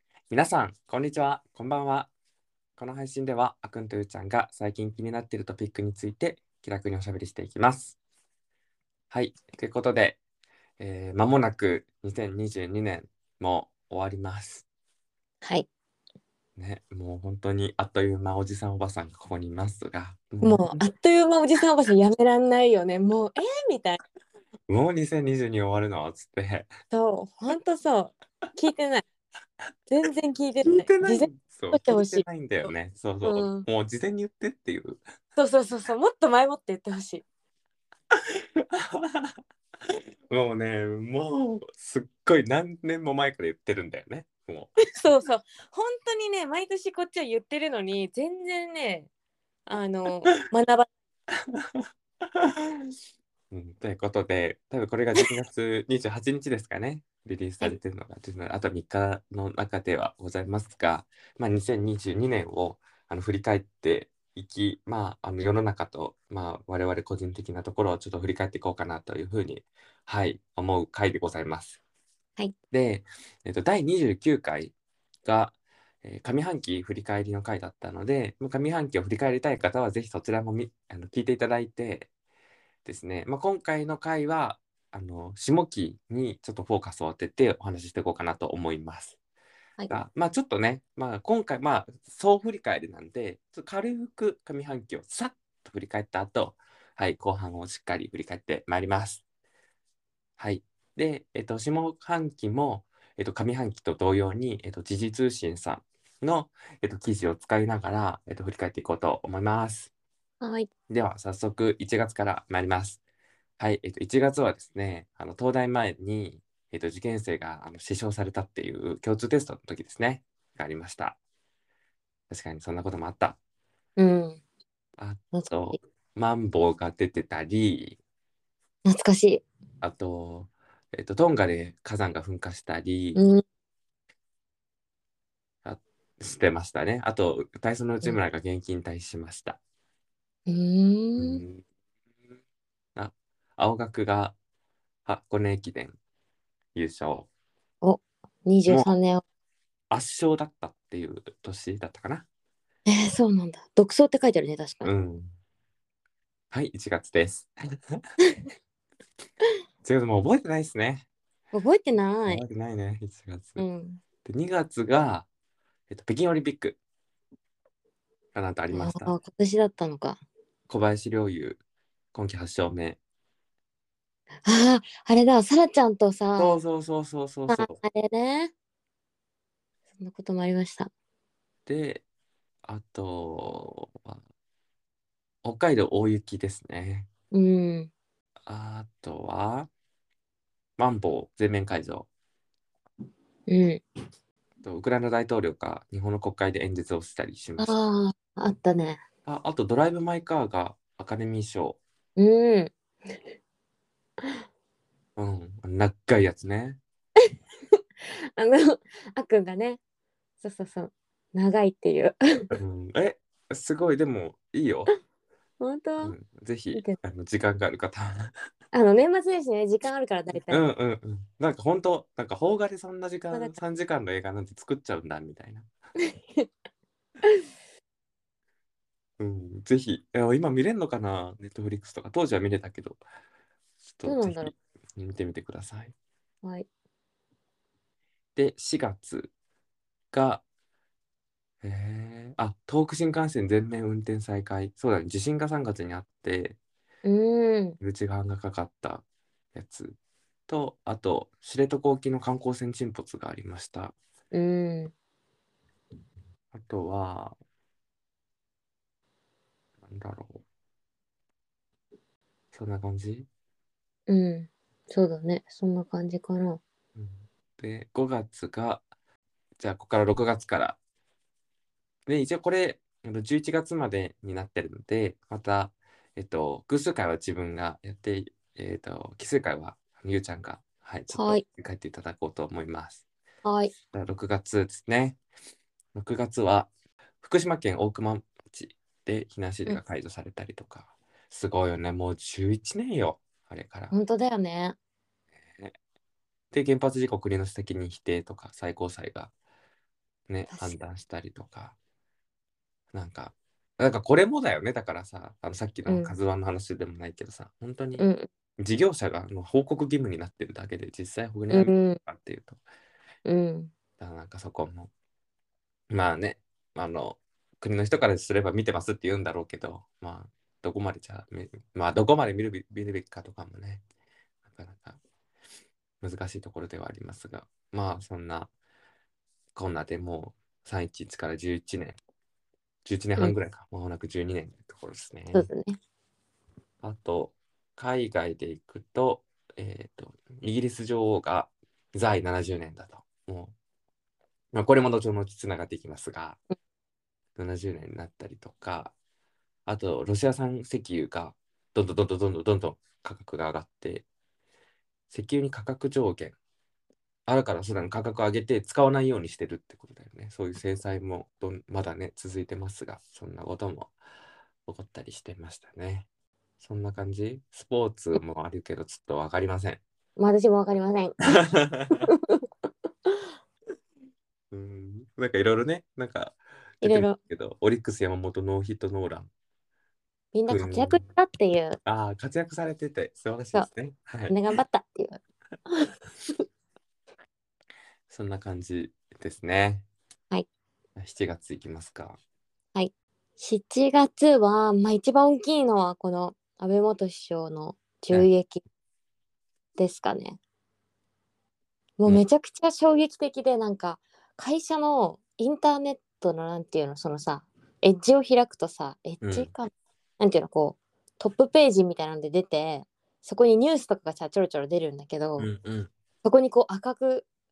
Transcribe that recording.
皆さん、こんにちは。こんばんは。この配信では、あくんとゆうちゃんが最近気になっているトピックについて気楽におしゃべりしていきます。はい。ということで、えー、間もなく2022年も終わります。はい。ね、もう本当にあっという間おじさんおばさんがここにいますが、ももうあっという間おじさんおばさんやめらんないよね。もうえー、みたいな。うもう2022終わるのつって。そう、ほんとそう。聞いてない。全然聞いて聞ないい。てない事前そう撮ってほしい聞いてないんだよね。そうそう。うんもう事前に言ってっていう。そうそうそうそう。もっと前もって言ってほしい。もうね、もうすっごい何年も前から言ってるんだよね。もうそうそう。本当にね、毎年こっちは言ってるのに、全然ね、あの、学ば、うん、ということで、多分これが12月28日ですかね、リリースされてるのが、17あと3日の中ではございますが、まあ、2022年をあの振り返っていき、まあ、あの世の中と、まあ、我々個人的なところをちょっと振り返っていこうかなというふうに、はい、思う回でございます。はい、で、えっと、第29回が、えー上半期振り返りの回だったので、まあ上半期を振り返りたい方は、ぜひそちらもみあの聞いていただいてですね、まあ、今回の回は、あの下期にちょっとフォーカスを当ててお話ししていこうかなと思います。はいがまあちょっとね、まあ、今回、まあ、総振り返りなんで、ちょっと軽く上半期をさっと振り返った後、はい、後半をしっかり振り返ってまいります。はい。で、えっと、下半期も、えっと、上半期と同様に、えっと、時事通信さんの、えっと、記事を使いながら、えっと、振り返っていこうと思います。はい。では、早速、1月から参ります。はい、えっと、1月はですね、あの、東大前に、えっと、受験生が、あの、死傷されたっていう共通テストの時ですね、がありました。確かに、そんなこともあった。うん。あ懐かとしい。、マンボウが出てたり、懐かしい。あと、えっと、トンガで火山が噴火したりうん。してましたね。あと、体操の内村が現金退避しました。う。うんんあ、青学が箱根駅伝優勝、 23年は。圧勝だったっていう年だったかな。えー、そうなんだ。独走って書いてあるね、確かうに。ん。はい、1月 です。1月もう覚えてないですね。覚えてない覚。えてないね、1月。うん。で、2月が、えっと、北京オリンピックがなんとありあまあしー、た。今年だったのか。小林陵侑、今季8勝目。ああ、あれだ、さらちゃんとさ、そうそうそうそうそうそう。あれね。そんなこともありました。で、あとは、北海道大雪ですね。うん。あとは、マンボウ全面解除。うん。とウクライナ大統領が日本の国会で演説をしたりしました。ああ、あったね。ああと、ドライブ・マイ・カーがアカデミー賞。うん。うん、長いやつね。あの、あっくんがね、そうそうそう、長いっていう。 うん、え、すごい、でもいいよ。本当、うん、ぜひ見てあの、時間がある方は。あの、年末年始ね、時間あるから大体。うんうんうん。なんか本当なんか邦画でそんな時間そうだか3時間の映画なんて作っちゃうんだみたい な。うん、ぜひ。いや今見れるのかなネットフリックスとか。当時は見れたけど。ちょどっうとなぜんだろひ見てみてください。はい。で、4月が、えー、あ、東北新幹線全面運転再開。そうだね。地震が3月にあって、うん。内側がかかったやつとあと知床沖の観光船沈没がありましたうん。あとはなんだろうそんな感じ、うん。そうだね。そんな感じかな。うんで5月がじゃあここから6月からで一応これあの11月までになってるのでまたえっと偶数回は自分がやってえっと奇数回はゆうちゃんがはいちょはっいと書いていただこうと思いますはい。だから6月ですね。6月は福島県大熊町で避難指示が解除されたりとか、すごいよね。もう11年よ、あれから。本当だよね。で、原発事故国の責任否定とか、最高裁がね、確かに判断したりとか、なんか、なんかこれもだよね、だからさ、あのさっきうのんカズワンの話でもないけどさ、本当にうん事業者があの報告義務になってるだけで、実際保護にうあるんかっていうと、うんだからなんかそこも、まあね、あの、国の人からすれば見てますって言うんだろうけど、まあ、どこまでじゃあ、みまあ、どこまで見るべ見るべきかとかもね、なかなか難しいところではありますが、まあ、そんな、こんなでもう311から11年、11年半ぐらいか、まもなく12年ってところですね。そうですねあと、海外で行くと、えっと、イギリス女王が在位70年だと。もう、まあ、これも後々つながっていきますが、70年になったりとか、あと、ロシア産石油がどんどんどんどんどんどんどんどん価格が上がって、石油に価格上限あるから、それ価格を上げて使わないようにしてるってことだよね。そういう制裁もどんまだね、続いてますが、そんなことも起こったりしてましたね。そんな感じスポーツもあるけど、ちょっとわかりません。まあ私もわかりません うん、なんかいろいろね、なんか、いろ出いろてますけど、オリックス山本ノーヒットノーラン。みんな活躍したっていうああ、活躍されてて素晴らしいですね。はいみん。な頑張ったっていうそんな感じですね。はい。 7月いきますか。 7月はまあ一番大きいのはこの安倍元首相の銃撃ですかねもうめちゃくちゃ衝撃的でなんか会社のインターネットのなんていうのそのさエッジを開くとさエッジか、なんていうのこうトップページみたいなので出てそこにニュースとかがちょろちょろ出るんだけど、うんうん。そこにこう赤く